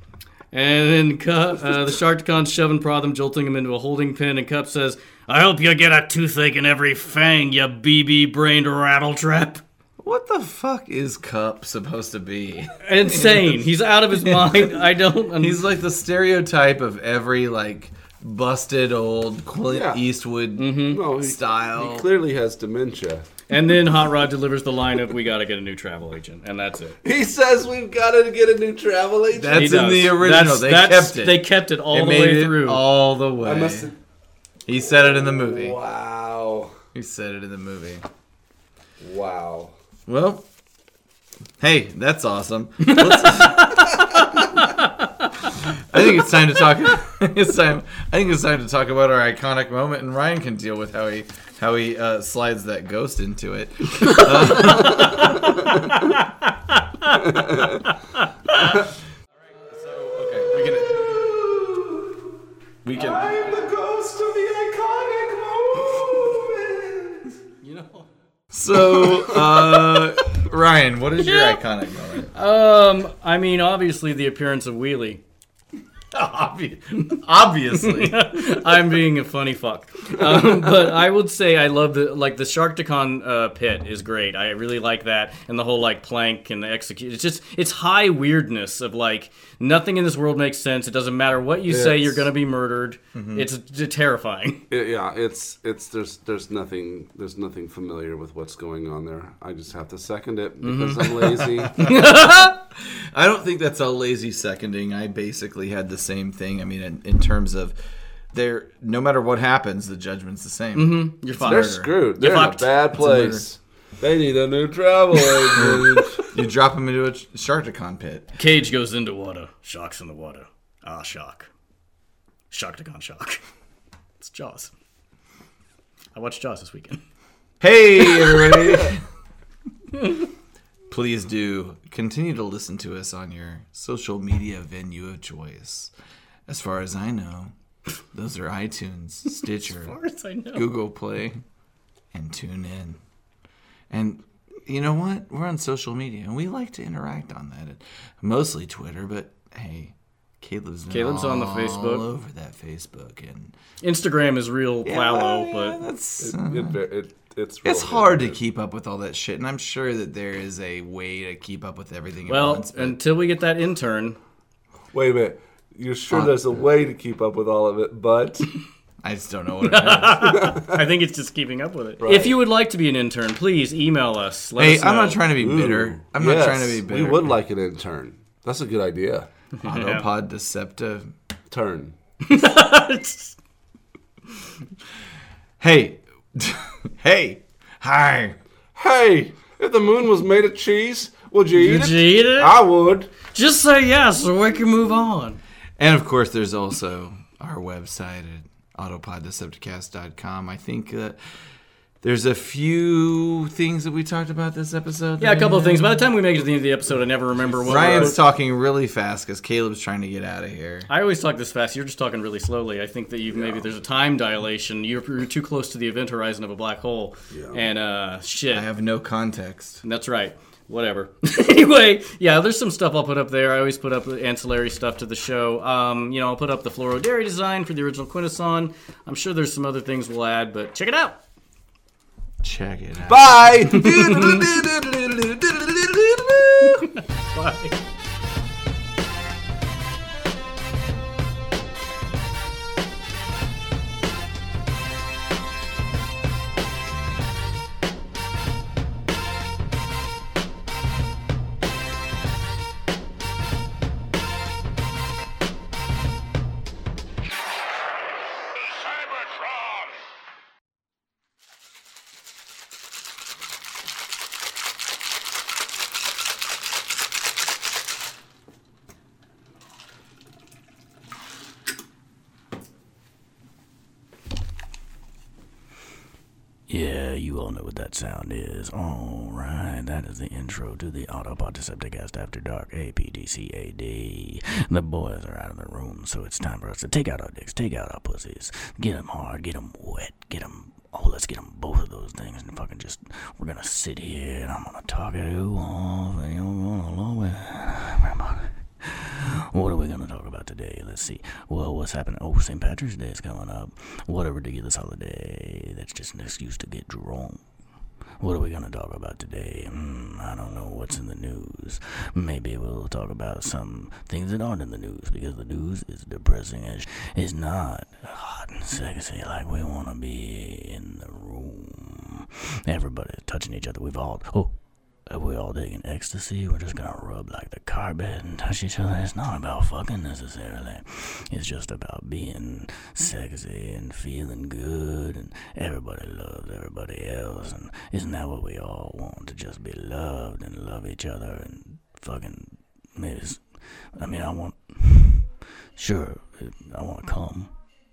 then Cup, uh, the Sharkticon's shoving Protham, jolting him into a holding pin, and Cup says, I hope you get a toothache in every fang, you BB brained rattletrap. What the fuck is cup supposed to be? Insane. He's out of his mind. I don't. un- He's like the stereotype of every like busted old Clint Yeah. Eastwood No, he, style. he clearly has dementia. and then Hot Rod delivers the line of, We gotta get a new travel agent. And that's it. He says we've got to get a new travel agent. That's He in does. the original. That's- they that's- kept it. They kept it all It the made way it through. all the way. I must have- He said it in the movie. Wow. He said it in the movie. Wow. Well, Hey, that's awesome. Let's- I think it's time to talk. It's time. I think it's time to talk about our iconic moment, and Ryan can deal with how he how he uh, slides that ghost into it. So, okay, we can. We can. I'm the ghost of the iconic moment. You know. So, uh, Ryan, what is your iconic moment? Um, I mean, obviously the appearance of Wheelie. Obvi- obviously, I'm being a funny fuck, um, but I would say I love the like the Sharkticon uh, pit is great. I really like that and the whole like plank and the execute. It's just it's high weirdness of like nothing in this world makes sense. It doesn't matter what you say, you're It's- gonna be murdered. It's d- terrifying. I- yeah, it's it's there's there's nothing there's nothing familiar with what's going on there. I just have to second it because I'm lazy. I don't think that's all lazy seconding. I basically had the same thing. I mean, in, in terms of there, no matter what happens, the judgment's the same. You're fine. They're screwed. They're in a fucked. bad place. They need a new travel agent. You drop them into a ch- Sharkticon pit. Cage goes into water. Sharks in the water. Ah, shock. Sharkticon shock. It's Jaws. I watched Jaws this weekend. Hey, everybody! Please do continue to listen to us on your social media venue of choice. As far as I know, those are iTunes, Stitcher, I know. Google Play, and tune in. And you know what? We're on social media and we like to interact on that. Mostly Twitter, but hey, Caleb's been Caleb's on the all Facebook. over that Facebook and Instagram is real Yeah, plallow, but that's uh, It ver- it- it's it's real hard to good. keep up with all that shit, and I'm sure that there is a way to keep up with everything. at well, once, but- until we get that intern, Wait a minute. You're sure there's a way to keep up with all of it, but I just don't know what. it is. I think it's just keeping up with it. If you would like to be an intern, please email us. Let hey, us I'm know. not trying to be bitter. I'm not Yes, trying to be bitter. We would like an intern. That's a good idea. Autopod Deceptive. Turn. Hey, hey, hi. Hey, if the moon was made of cheese, would you eat Did it? you eat it? I would. Just say yes, so we can move on. And of course, there's also our website at autopoddecepticast.com. I think uh, there's a few things that we talked about this episode. Yeah, a that couple I of things. By the time we make it to the end of the episode, I never remember what. Ryan's Ryan's. talking really fast because Caleb's trying to get out of here. I always talk this fast. You're just talking really slowly. I think that you maybe there's a time dilation. You're, you're too close to the event horizon of a black hole. And uh, shit. I have no context. That's right. Whatever. anyway, yeah, there's some stuff I'll put up there. I always put up ancillary stuff to the show. Um, you know, I'll put up the Floro Dairy design for the original Quintesson. I'm sure there's some other things we'll add, but check it out. Check it out. Bye. Bye. Cybertron! Yeah, you all know what that sound is. All right, that is the intro to the Autobot Decepticast After Dark, APDCAD. The boys are out of the room, so it's time for us to take out our dicks, take out our pussies, get 'em hard, get 'em wet, get 'em. Oh, let's get 'em both of those things and fucking just. We're gonna sit here and I'm gonna talk to you all very long. What are we gonna talk about today? Let's see. Well, what's happening? Oh, St. Patrick's Day is coming up. What a ridiculous holiday! That's just an excuse to get drunk. What are we gonna talk about today? Mm, I don't know what's in the news. Maybe we'll talk about some things that aren't in the news because the news is depressing as sh- it's not hot and sexy like we wanna be in the room. Everybody's touching each other. We've all oh If we all taking ecstasy, we're just gonna rub like the carpet and touch each other. It's not about fucking necessarily. It's just about being sexy and feeling good and everybody loves everybody else and isn't that what we all want? To just be loved and love each other and fucking maybe s- I mean I want sure I want to come.